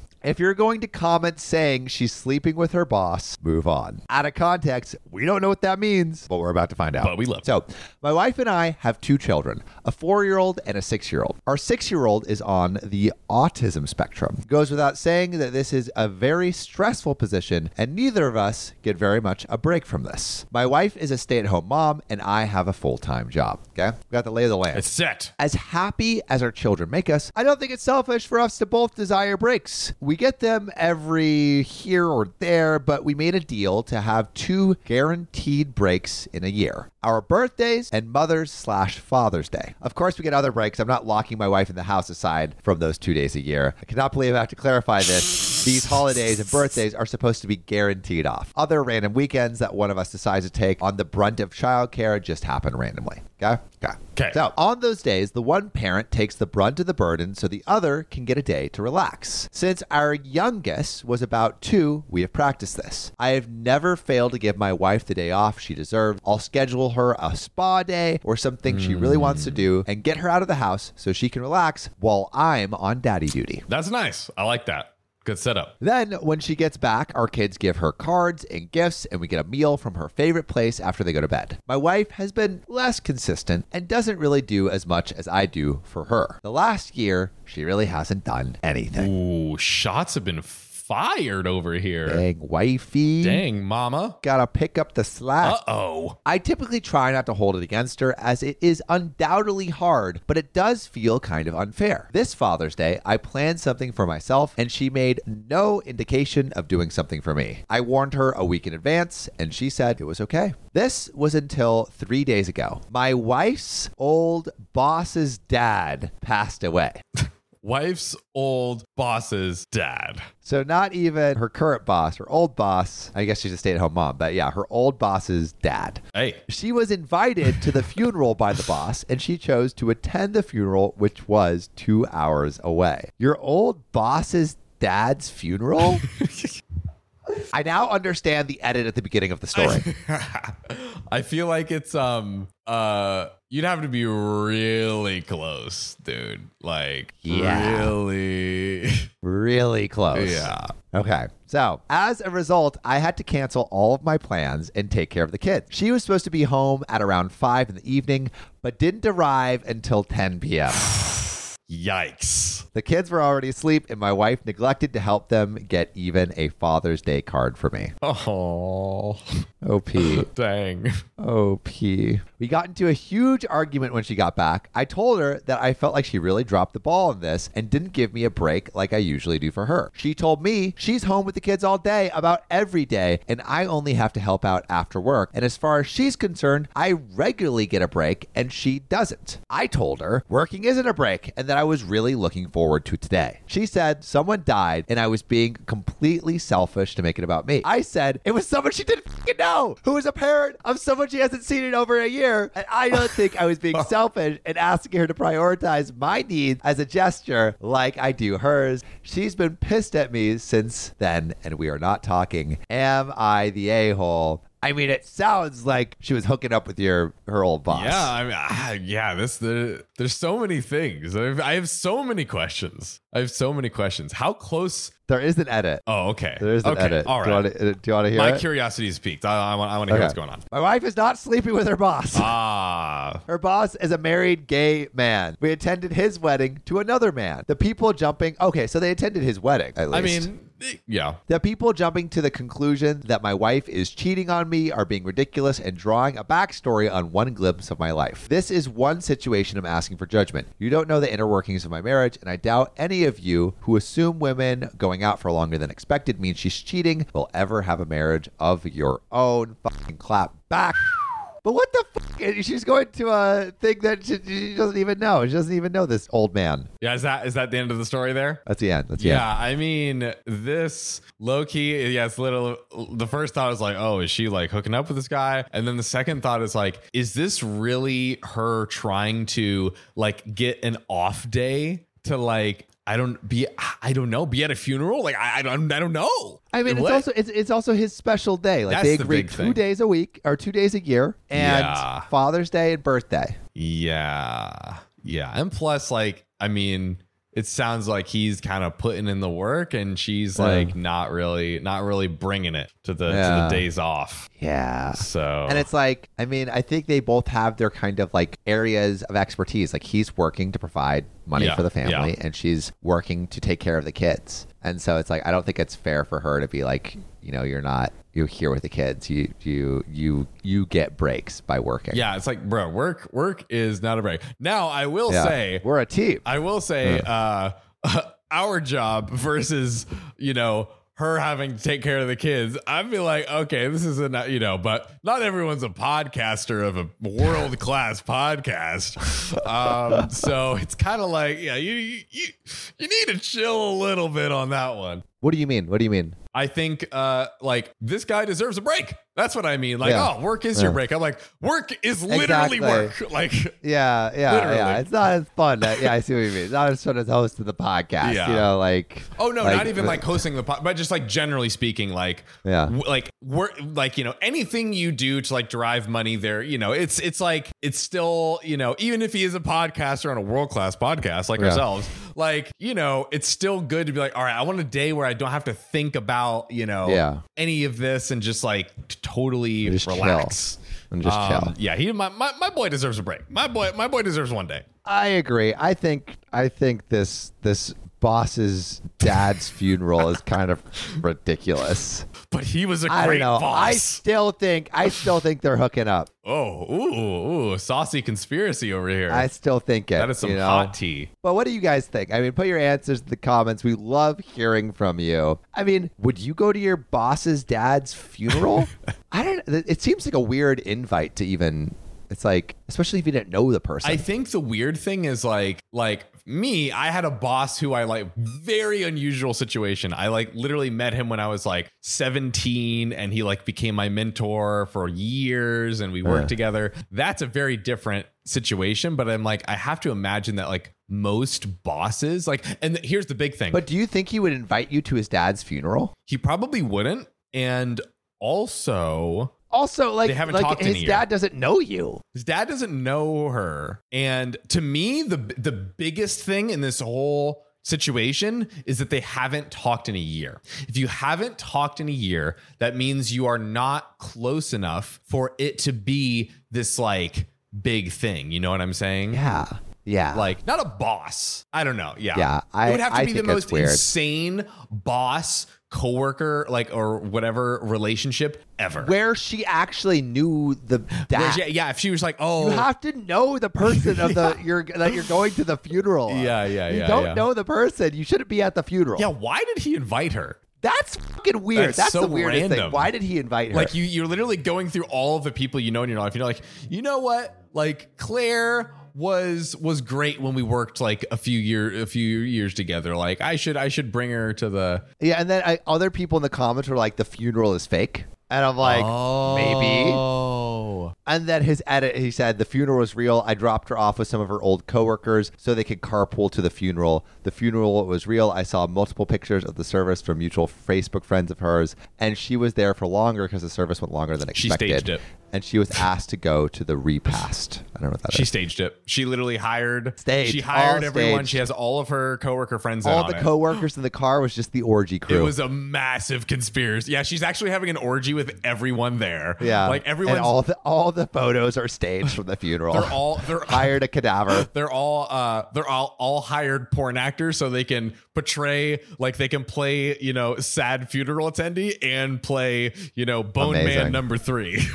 If you're going to comment saying she's sleeping with her boss, move on. Out of context, we don't know what that means, but we're about to find out. But we love it. So, my wife and I have two children, a four year old and a six year old. Our six year old is on the autism spectrum. Goes without saying that this is a very stressful position, and neither of us get very much a break from this. My wife is a stay at home mom, and I have a full time job. Okay? We got the lay of the land. it's set. As happy as our children make us, I don't think it's selfish for us to both desire breaks. We get them every here or there, but we made a deal to have two guaranteed breaks in a year our birthdays and Mother's slash Father's Day. Of course, we get other breaks. I'm not locking my wife in the house aside from those two days a year. I cannot believe I have to clarify this. These holidays and birthdays are supposed to be guaranteed off. Other random weekends that one of us decides to take on the brunt of childcare just happen randomly. Okay? Okay. 'Kay. So, on those days, the one parent takes the brunt of the burden so the other can get a day to relax. Since our youngest was about two, we have practiced this. I have never failed to give my wife the day off she deserved. I'll schedule her a spa day or something she really wants to do and get her out of the house so she can relax while I'm on daddy duty. That's nice. I like that. Good setup. Then, when she gets back, our kids give her cards and gifts, and we get a meal from her favorite place after they go to bed. My wife has been less consistent and doesn't really do as much as I do for her. The last year, she really hasn't done anything. Ooh, shots have been fired over here. Dang, wifey. Dang, mama. Gotta pick up the slack. Uh oh. I typically try not to hold it against her as it is undoubtedly hard, but it does feel kind of unfair. This Father's Day, I planned something for myself and she made no indication of doing something for me. I warned her a week in advance and she said it was okay. This was until three days ago. My wife's old boss's dad passed away. Wife's old boss's dad. So not even her current boss, her old boss, I guess she's a stay-at-home mom, but yeah, her old boss's dad. Hey, She was invited to the funeral by the boss, and she chose to attend the funeral, which was two hours away. Your old boss's dad's funeral? I now understand the edit at the beginning of the story. I feel like it's um uh you'd have to be really close, dude. Like Yeah. really really close. Yeah. Okay. So, as a result, I had to cancel all of my plans and take care of the kids. She was supposed to be home at around 5 in the evening, but didn't arrive until 10 p.m. Yikes. The kids were already asleep, and my wife neglected to help them get even a Father's Day card for me. Oh OP. dang. OP. We got into a huge argument when she got back. I told her that I felt like she really dropped the ball on this and didn't give me a break like I usually do for her. She told me she's home with the kids all day, about every day, and I only have to help out after work. And as far as she's concerned, I regularly get a break and she doesn't. I told her working isn't a break and that I was really looking forward to today. She said someone died and I was being completely selfish to make it about me. I said it was someone she didn't fing know who is a parent of someone she hasn't seen in over a year. And I don't think I was being selfish and asking her to prioritize my needs as a gesture like I do hers. She's been pissed at me since then and we are not talking. Am I the a hole? I mean, it sounds like she was hooking up with your her old boss. Yeah, I mean, ah, yeah. This the there's so many things. I've, I have so many questions. I have so many questions. How close? There is an edit. Oh, okay. There is an okay. edit. All Do you right. want to, do you want to hear My it? curiosity is piqued. I, I want. I want to hear Okay. what's going on. Oh, My wife is not sleeping with her boss. Ah, Her boss is a married gay man. We attended his wedding to another man. The people jumping. Okay, so they attended his wedding. At I least. mean, yeah. The people jumping to the conclusion that my wife is cheating on me are being ridiculous and drawing a backstory on one glimpse of my life. This is one situation I'm asking for judgment. You don't know the inner workings of my marriage, and I doubt any of you who assume women going out for longer than expected means she's cheating will ever have a marriage of your own. Fucking clap back. But what the fuck? She's going to a thing that she, she doesn't even know. She doesn't even know this old man. Yeah, is that is that the end of the story there? That's the end. That's the Yeah, end. I mean, this low key, yeah, it's little. The first thought is like, oh, is she like hooking up with this guy? And then the second thought is like, is this really her trying to like get an off day to like, I don't be, I don't know, be at a funeral? Like, I, I don't, I don't know. I mean, What? it's also it's, it's also his special day. Like That's they the agree big two thing. days a week or two days a year, and Yeah. Father's Day and birthday. Yeah. Yeah. And plus, like, I mean, it sounds like he's kind of putting in the work and she's Yeah. like not really not really bringing it to the Yeah. to the days off. Yeah. So And it's like, I mean, I think they both have their kind of like areas of expertise. Like he's working to provide money Yeah, for the family, yeah. and she's working to take care of the kids. And so it's like, I don't think it's fair for her to be like, you know, you're not you're here with the kids. You you you you get breaks by working. yeah, it's like, bro, work work is not a break. Now I will Yeah. say we're a team. I will say uh our job versus, you know, her having to take care of the kids, I'd be like, okay, this is a you know, but not everyone's a podcaster of a world class podcast, um, so it's kind of like, yeah, you you you you need to chill a little bit on that one. What do you mean? What do you mean? I think uh like this guy deserves a break. That's what I mean. Like, Yeah. oh, work is Yeah. your break. I'm like, work is literally Exactly. work. Like Yeah, yeah, Literally. yeah. It's not as fun. Uh, yeah, I see what you mean. It's not as fun as hosting the podcast. Yeah. You know, like Oh no, Like, not even uh, like hosting the pod, but just like generally speaking, like Yeah. w- like we're like you know anything you do to like derive money there, you know, it's it's like it's still you know even if he is a podcaster on a world class podcast like Yeah. ourselves, like you know, it's still good to be like, all right, I want a day where I don't have to think about you know Yeah. any of this and just like t- totally Just chill. relax. and just Um, chill. Yeah, he my, my my boy deserves a break. My boy my boy deserves one day. I agree. I think I think this this boss's dad's funeral is kind of ridiculous. But he was a great I don't know. I boss. still think I still think they're hooking up. Oh, ooh, ooh, saucy conspiracy over here. I still think it. that is some you know? hot tea. But what do you guys think? I mean, put your answers in the comments. We love hearing from you. I mean, would you go to your boss's dad's funeral? I don't. It seems like a weird invite to even. It's like, especially if you didn't know the person. I think the weird thing is like, like me, I had a boss who I like very unusual situation. I like literally met him when I was like 17 and he like became my mentor for years and we worked together. That's a very different situation, but I'm like, I have to imagine that like most bosses, like, and th- here's the big thing. but do you think he would invite you to his dad's funeral? he probably wouldn't. And also, Also, like, They haven't like talked in a his year. dad doesn't know you. His dad doesn't know her. And to me, the the biggest thing in this whole situation is that they haven't talked in a year. If you haven't talked in a year, that means you are not close enough for it to be this like big thing. You know what I'm saying? Yeah, yeah. Like not a boss. I don't know. Yeah. Yeah, I- it would have to I be the think that's most weird. insane boss coworker like or whatever relationship ever. where she actually knew the dad. yeah, yeah, if she was like, "Oh, You have to know the person of the you're that you're going to the funeral. of. Yeah, yeah, You yeah, don't yeah. know the person. You shouldn't be at the funeral. Yeah, why did he invite her? That's fucking weird. That's That's, so the weirdest random. thing. Why did he invite her? Like you you're literally going through all of the people you know in your life. You're like, you know what? Like Claire was was great when we worked like a few year a few years together. Like I should I should bring her to the yeah, and then I, other people in the comments were like, "The funeral is fake," and I'm like, "Maybe." Oh. And then his edit, he said, "The funeral is real. I dropped her off with some of her old coworkers so they could carpool to the funeral. The funeral was real. I saw multiple pictures of the service from mutual Facebook friends of hers, and she was there for longer because the service went longer than She expected. staged it. and she was asked to go to the repast. I don't know what that is. She staged it. She literally hired Staged. She hired All everyone. staged. She has all of her coworker friends in All on the it. coworkers in the car was just the orgy It crew. was a massive conspiracy. Yeah, she's actually having an orgy with everyone there. Yeah, like everyone, and all the all all the photos are staged from the funeral. They're all they're hired a cadaver. they're all uh they're all all hired porn actors so they can portray like they can play you know sad funeral attendee and play you know bone Amazing. man number three